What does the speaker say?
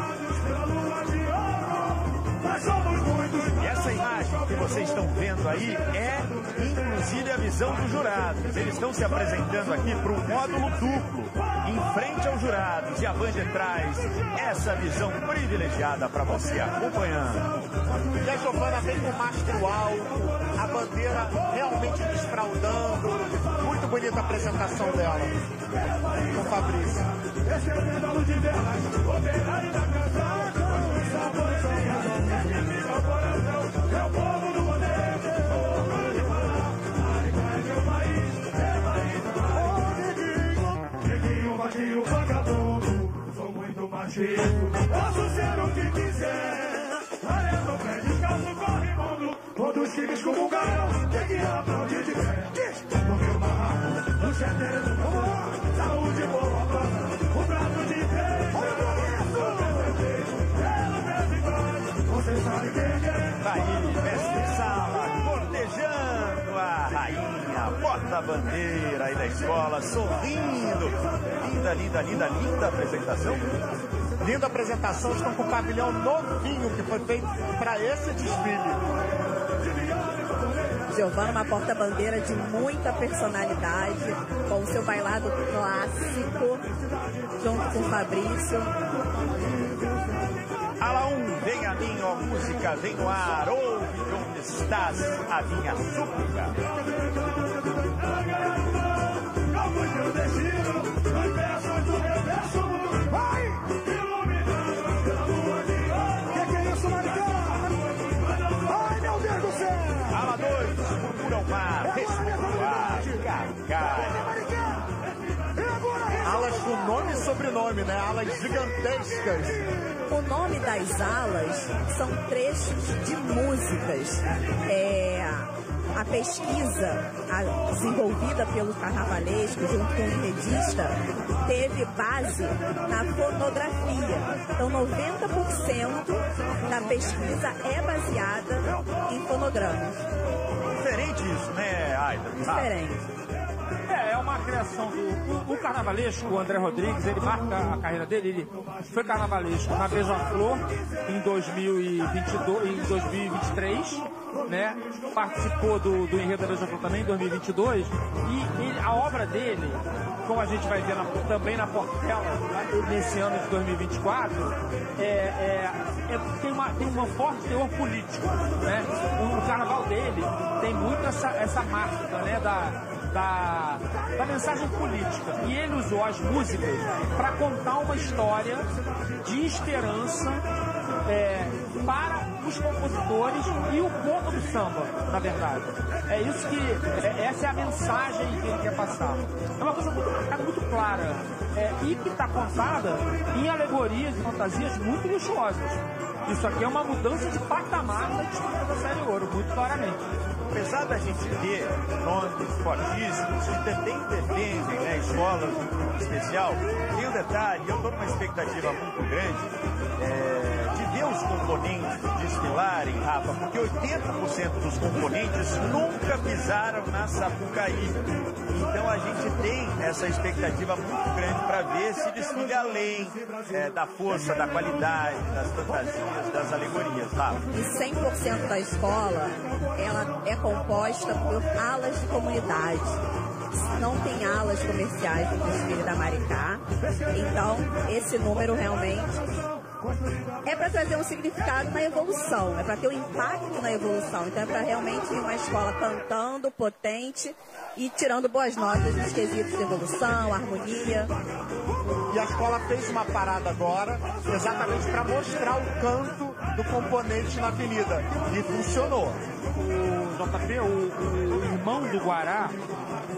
E essa imagem que vocês estão vendo aí é, inclusive, a visão dos jurados. Eles estão se apresentando aqui para um módulo duplo, em frente aos jurados. E a Band traz essa visão privilegiada para você acompanhando. E a Giovana vem com o mastro alto, a bandeira realmente desfraudando. Muito bonita a apresentação dela com o Fabrício. Posso ser o que quiser. Areia pé, descalço, corre mundo, todos times como um garão, tem que aplaudir de pé. No meu barraco, no certeza, vamos lá, saúde, boa planta, um prato de peixe. Pelo vez em quando, você sabe quem é. Tá aí, mestre Sala, cortejando a rainha, porta-bandeira aí da escola, sorrindo. Linda, linda, linda, linda apresentação. Linda apresentação, estão com o pavilhão novinho que foi feito para esse desfile. Giovana, uma porta-bandeira de muita personalidade, com o seu bailado clássico, junto com o Fabrício. Ala 1, vem a mim, ó música, vem no ar, ouve de onde estás a minha súplica. Foi meu destino, peço do reverso. Que que é isso? Ai, meu Deus do céu! Ala 2, murmura o mar, respira o ar, gargalha. Maricá! E agora, Alas com nome e sobrenome, né? Alas gigantescas. O nome das alas são trechos de músicas. É, a pesquisa a- desenvolvida pelo carnavalesco junto com o enredista teve base na fonografia. Então 90% da pesquisa é baseada em fonogramas. Diferente isso, né, Aida? Diferente. É, é uma criação carnavalesco, o André Rodrigues, ele marca a carreira dele. Ele foi carnavalesco na Beija-Flor em 2022, em 2023, né? Participou do, do Enredo da Beija-Flor também em 2022. E ele- a obra dele, como a gente vai ver na- também na Portela nesse ano de 2024, é, é- é- tem, uma, tem uma forte teor político, né? O, o carnaval dele tem muito essa, essa marca, né? Da, da, da mensagem política. E ele usou as músicas para contar uma história de esperança é, para os compositores e o povo do samba, na verdade. É isso que. é- essa é a mensagem que ele quer passar. É uma coisa muito marcada, muito clara. é, e que está contada em alegorias e fantasias muito luxuosas. Isso aqui é uma mudança de patamar da disputa da série ouro, muito claramente. Apesar da gente ter nomes fortíssimos que também defendem né, escolas especial, tem um detalhe, eu estou numa expectativa muito grande é, de os componentes desfilarem, Rafa, porque 80% dos componentes nunca pisaram na Sapucaí. Então a gente tem essa expectativa muito grande para ver se desfile além é, da força, da qualidade, das fantasias, das alegorias. Rafa. E 100% da escola, ela é composta por alas de comunidade não tem alas comerciais no desfile da Maricá. Então, esse número realmente é para trazer um significado na evolução, é para ter um impacto na evolução. Então, é para realmente uma escola cantando, potente e tirando boas notas nos quesitos de evolução, harmonia. E a escola fez uma parada agora, exatamente para mostrar o canto do componente na avenida. E funcionou. O JP, o, o irmão do Guará,